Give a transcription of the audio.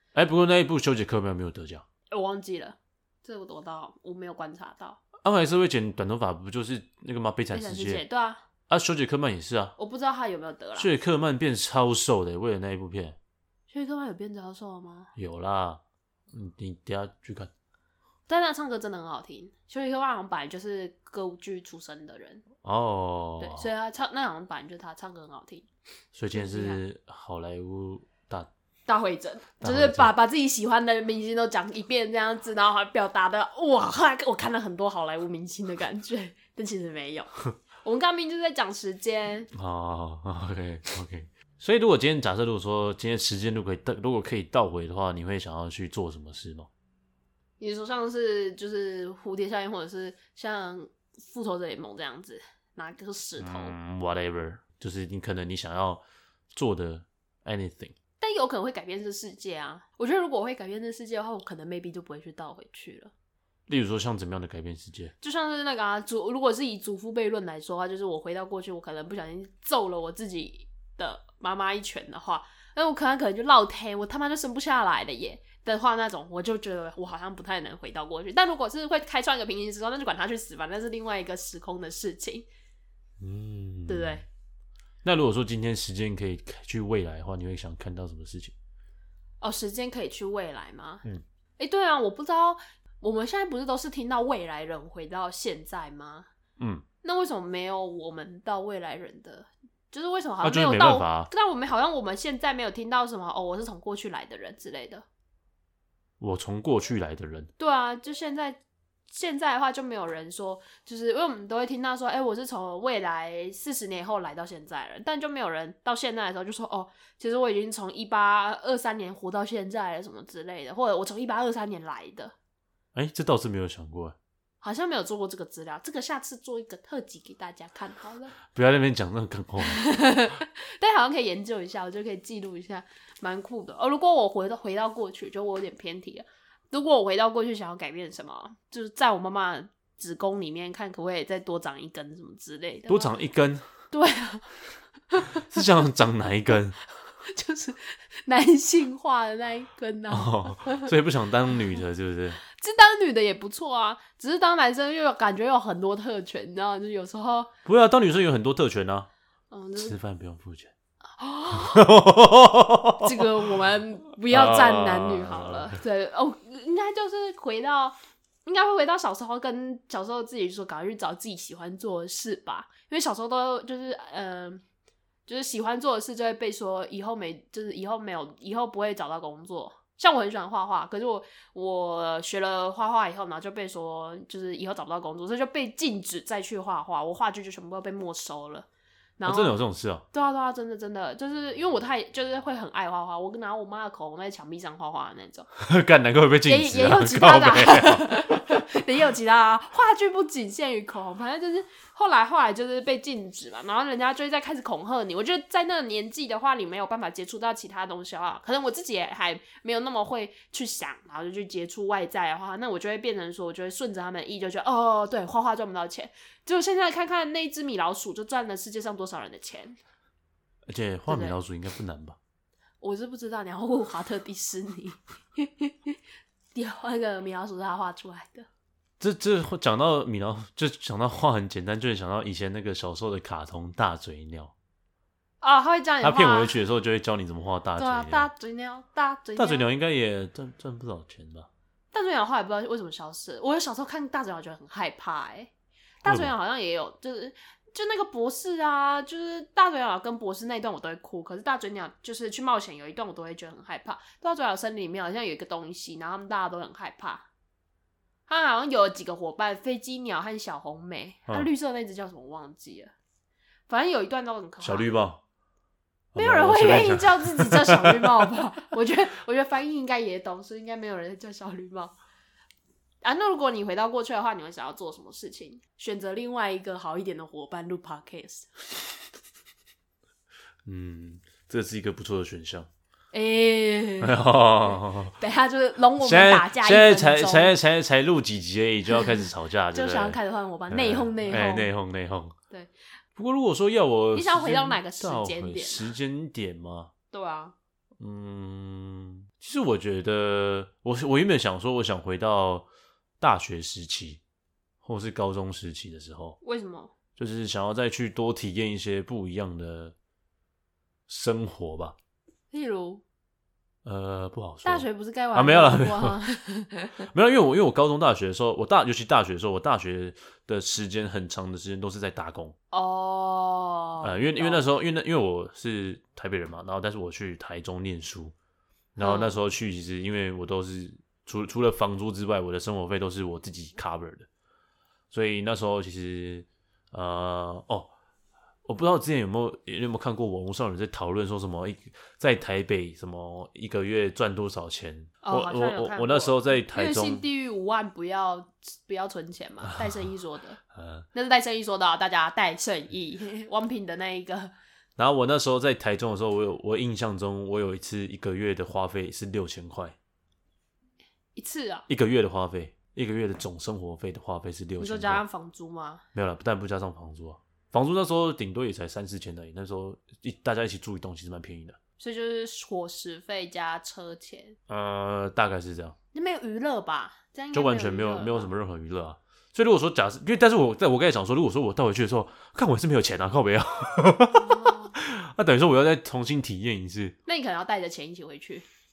哎，不过那一部《修杰克曼》没有得奖，我忘记了，这我多到我没有观察到。安海瑟薇剪短头发不就是那个吗？悲悲惨惨世世界界对啊，啊，修杰克曼也是啊。我不知道他有没有得了。薛克曼变超瘦的，为了那一部片，薛岳克曼有变招瘦了吗？有啦，嗯你等一下去看但他唱歌真的很好听。休杰克曼好像本来就是歌舞剧出身的人，哦。对，所以他唱那好像本来就是他唱歌很好听。所以今天是好莱坞大，大会诊大就会诊是把把自己喜欢的明星都讲一遍这样子，然后还表达的哇，后来我看了很多好莱坞明星的感觉， 但其实 没有。我们刚明明就是在讲时间，哦，OK OK。所以如果今天假设如果说今天时间如果可以倒，如果可以倒回的话，你会想要去做什么事吗？你说像是就是蝴蝶效应，或者是像复仇者联盟这样子，拿个石头，嗯，whatever，就是你可能你想要做的 anything。但有可能会改变这世界啊！我觉得如果我会改变这世界的话，我可能 maybe 就不会去倒回去了。例如说，像怎么样的改变世界？就像是那个啊，祖如果是以祖父悖论来说的话，就是我回到过去，我可能不小心揍了我自己的妈妈一拳的话，那我可能可能就落天，我他妈就生不下来了耶的话，那种我就觉得我好像不太能回到过去。但如果是会开创一个平行时空，那就管他去死吧，那是另外一个时空的事情，嗯，对不对？？那如果说今天时间可以去未来的话，你会想看到什么事情？哦，时间可以去未来吗？嗯，哎、对啊，我不知道，我们现在不是都是听到未来人回到现在吗？嗯，那为什么没有我们到未来人的？就是为什么好那像就是有没到？办法啊但我们好像我们现在没有听到什么哦，我是从过去来的人之类的。我从过去来的人，对啊，就现在现在的话就没有人说，就是因为我们都会听到说，哎、我是从未来四十年后来到现在了，但就没有人到现在的时候就说，哦，其实我已经从一八二三年活到现在了什么之类的，或者我从一八二三年来的，哎、这倒是没有想过，好像没有做过这个资料，这个下次做一个特辑给大家看好了。不要在那边讲那种干话。 但好像可以研究一下，我就可以记录一下，蛮酷的。哦，如果我回到回到过去，就我有点偏题了。如果我回到过去，想要改变什么，就是在我妈妈的子宫里面看可不可以再多长一根什么之类的。多？长一根对啊，是想长哪一根 就是男性化的那一根呢、啊。 哦，所以不想当女的，是不是？这、当女的也不错啊，只是当男生又有感觉有很多特权，你知道，就有时候，不要、啊、当女生有很多特权啊，嗯，就是哦吃饭不用付钱。 哦这个我们不要站男女好了啊。对哦，应该就是回到，应该会回到小时候，跟小时候自己说，赶快去找自己喜欢做的事吧。因为小时候都就是嗯、呃就是喜欢做的事就会被说以后没，就是以后没有，以后不会找到工作。像我很喜欢画画，可是我我学了画画以后，然后就被说就是以后找不到工作，所以就被禁止再去画画。我话剧就全部都被没收了。啊然后、真的有这种事哦、 对啊，对啊，真的真的，就是因为我太就是会很爱画画，我拿我妈的口红在墙壁上画画的那种，干难怪会被也禁止也啊 有其，靠他的、北啊、啊，也有其他啊。话剧不仅限于口红，反正就是后来后来就是被禁止嘛，然后人家就会在开始恐吓你。我觉得在那个年纪的话，你没有办法接触到其他东西的话，可能我自己也还没有那么会去想，然后就去接触外在的话，那我就会变成说，我就会顺着他们的意，就觉得哦，对，画画赚不到钱。就现在看看那一只米老鼠，就赚了世界上多少人的钱。而且画米老鼠应该不难吧？我是不知道，你要问华特迪士尼，第二那个米老鼠是他画出来的。这这讲到米老，就想到画很简单，就是想到以前那个小时候的卡通大嘴鸟，啊，他会教你画他骗回去的时候就会教你怎么画大对啊，嘴大鸟。嘴鸟，大嘴大嘴鸟，应该也赚赚不少钱吧？大嘴鸟后来不知道为什么消失了。我小时候看大嘴鸟觉得很害怕、欸，大嘴鸟好像也有，就是就那个博士啊，就是大嘴鸟跟博士那一段我都会哭，可是大嘴鸟就是去冒险有一段我都会觉得很害怕。大嘴鸟森林里面好像有一个东西，然后他们大家都很害怕。他好像有几个伙伴，飞机鸟和小红莓，嗯他绿色那只叫什么我忘记了，反正有一段都很可怕。小绿帽，没有人会愿意叫。叫自己叫小绿 帽吧？我觉得，我觉得翻译应该也懂，所以应该没有人叫小绿帽。啊，那如果你回到过去的话，你会想要做什么事情？选择另外一个好一点的伙伴录 podcast。嗯，这是一个不错的选项。哎、 哎呦等一下就是容我们现在打架一现在分才钟，才才才录几集而已，就要开始吵架，对 就不对想要开始换伙伴，嗯内讧内哎讧。内讧内讧。对。不过如果说要我，你想要回到哪个时间点啊时间点吗？对啊，嗯，其实我觉得，我我原本想说，我想回到大学时期，或是高中时期的时候，为什么？就是想要再去多体验一些不一样的生活吧。例如呃，不好说。大学不是该玩啊没有啦了，有 没有，因为我因为我高中、大学的时候，我大尤其大学的时候，我大学的时间很长的时间都是在打工。 哦。呃，因为因为那候时候，因为那因为我是台北人嘛，然后但是我去台中念书，然嗯后那时候去其实因为我都是除除了房租之外，我的生活费都是我自己 cover 的，所以那时候其实呃哦，我不知道之前有没有有没有看过网络上有人在讨论说什么一在台北什么一个月赚多少钱？哦好我像我有我看我那过时候在台月中薪地狱五万，不要不要存钱 嘛，戴胜义说的。呃那是戴胜义说的、啊，大家戴胜义王品的那一个然后我那时候在台中的时候，我有我印象中，我有一次一个月的花费是六千块，一次啊。一个月的花费，一个月的总生活费的花费是六你说千加上块，房租吗？没有了，但不加上房租啊，房租那时候顶多也才三四千而已，那时候一大家一起住一栋其实蛮便宜的，所以就是伙食费加车钱，呃，大概是这样，那没有娱乐吧？这样应该就完全没没有没有什么娱乐吧。任何娱乐啊。所以如果说假设，因为但是我在我刚才想说，如果说我带回去的时候，看我也是没有钱啊，靠北啊，哦 那等于说我要再重新体验一次，那你可能要带着钱一起回去。